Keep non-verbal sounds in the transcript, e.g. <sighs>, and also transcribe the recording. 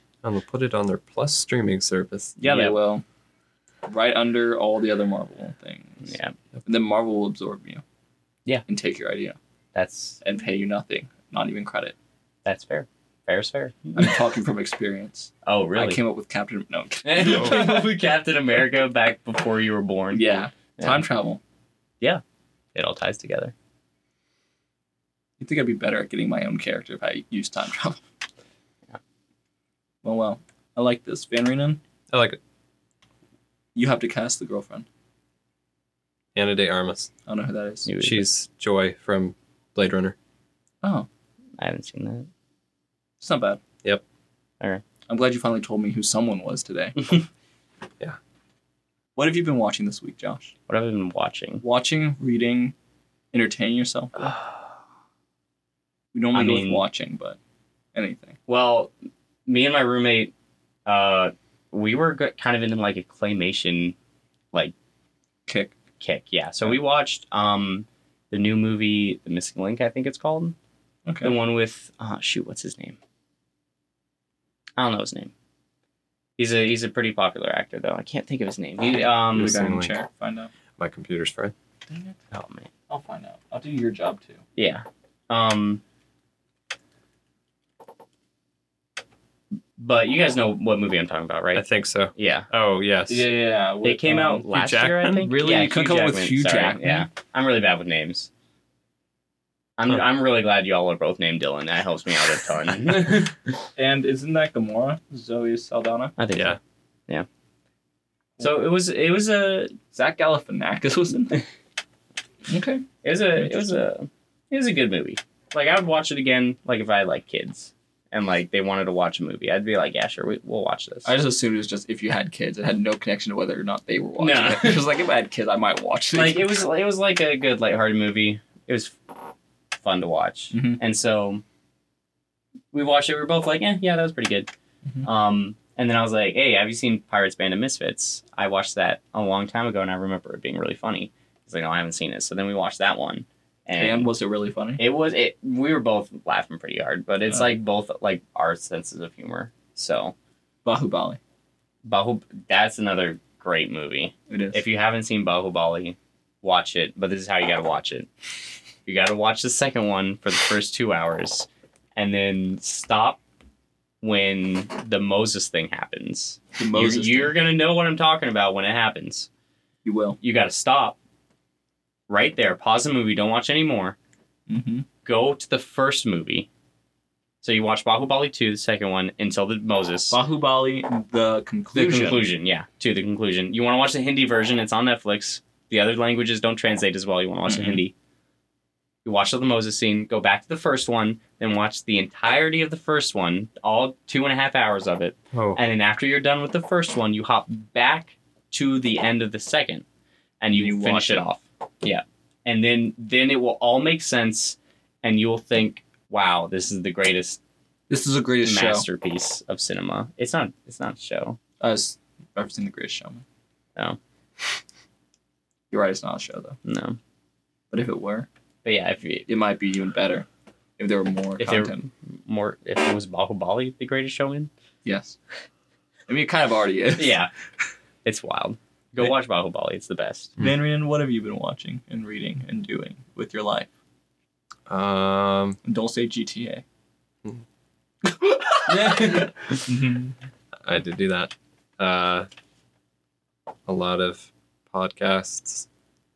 they'll Um, put it on their Plus streaming service. Yeah, they Yep. will. Right under all the other Marvel things. Yeah. And then Marvel will absorb you. Yeah. And take your idea That's and pay you nothing, not even credit. that's fair. Fair is fair. I'm talking from <laughs> experience. Oh, I really? came up with Captain. No. I'm kidding. And you came up with <laughs> Captain America back before you were born. Yeah. Yeah. Time travel. It all ties together. You think I'd be better at getting my own character if I used time travel? Well, well. I like this. Van Renan, I like it. you have to cast the girlfriend. Anna de Armas. I don't know who that is. Maybe- She's Joy from Blade Runner. Oh, I haven't seen that. it's not bad. Yep. Alright. I'm glad you finally told me who someone was <laughs> today. Yeah. What have you been watching this week, Josh? What have I been watching? Watching, reading, entertaining yourself? We normally Uh, I go mean- with watching, but anything. <sighs> well, me and my roommate, uh, we were go- kind of in like a claymation Kick. kick. Yeah. So we watched um the new movie, The Missing Link, I think it's called. Okay. The one with uh shoot, what's his name? I don't know his name. He's a he's a pretty popular actor though. I can't think of his name. He um You're Really the guy in the Link. chair. Find out. My computer's fried. Dang it. oh man. I'll find out. I'll do your job too. Yeah. Um But you guys know what movie I'm talking about, I right? think so. Yeah. Oh yes. Yeah, yeah. yeah. They With, came um, out last year, I Jackman? think. Really? Yeah, You couldn't come up with Hugh Sorry. Jackman? Yeah. I'm really bad with names. I'm Huh. I'm really glad y'all are both named Dylan. That helps me out a <laughs> ton. And isn't that Gamora? Zoe Saldana? I think Yeah. so. So it was it was a Zach Galifianakis was in <laughs> there. okay. it was a it was a it was a good movie. Like I would watch it again. Like if I had like kids and like they wanted to watch a movie, I'd be like, yeah, sure, we, we'll watch this. I just assumed it was just if you had kids. It had no connection to whether or not they were watching No. it. It was like, if I had kids, I might watch it. <laughs> like <laughs> it was it was like a good lighthearted movie. It was fun to watch, Mhm. and so we watched it. We were both like, "Eh, yeah, that was pretty good." Mhm. Um, and then I was like, "Hey, have you seen Pirates Band of Misfits?" I watched that a long time ago, and I remember it being really funny. He's like, "No, I haven't seen it." So then we watched that one, And was it really funny? it was it. We were both laughing pretty hard, but it's Uh. like both like our senses of humor. So Bahubali. Bahub, that's another great movie. It is. If you haven't seen Bahubali, watch it. But this is how you gotta watch it. You gotta watch the second one for the first two hours, and then stop when the Moses thing happens. The You- Moses you're thing. gonna know what I'm talking about when it happens you will. you got to stop right there. Pause the movie. Don't watch any more. Mm-hmm. Go to the first movie. So you watch Bahubali 2, the second one, until the Moses. Bahubali, the the conclusion. conclusion, yeah, to the conclusion. You want to watch the Hindi version. It's on Netflix. The other languages don't translate as well. You want to watch the Mhm. Hindi. You watch the Moses scene, go back to the first one, then watch the entirety of the first one, all two and a half hours of it. Oh. And then after you're done with the first one, you hop back to the end of the second and you, You finish watch it it. off. Yeah. And then then it will all make sense and you'll think, wow, this is the greatest This is the greatest show. masterpiece of cinema. It's not it's not a show. Uh, it's- I've seen the greatest showman. Oh. You're right. It's not a show though. No. But if it were, But yeah, if you it might be even better. If there were more if there content. more if it was Bahubali the greatest showman. Yes. I mean, it kind of already is. <laughs> yeah. It's wild. Go watch Bahubali, it's the best. Hmm. Van Rian, what have you been watching and reading and doing with your life? Um. And don't say GTA. <laughs> Mhm. Mhm. I did do that. Uh, a lot of podcasts.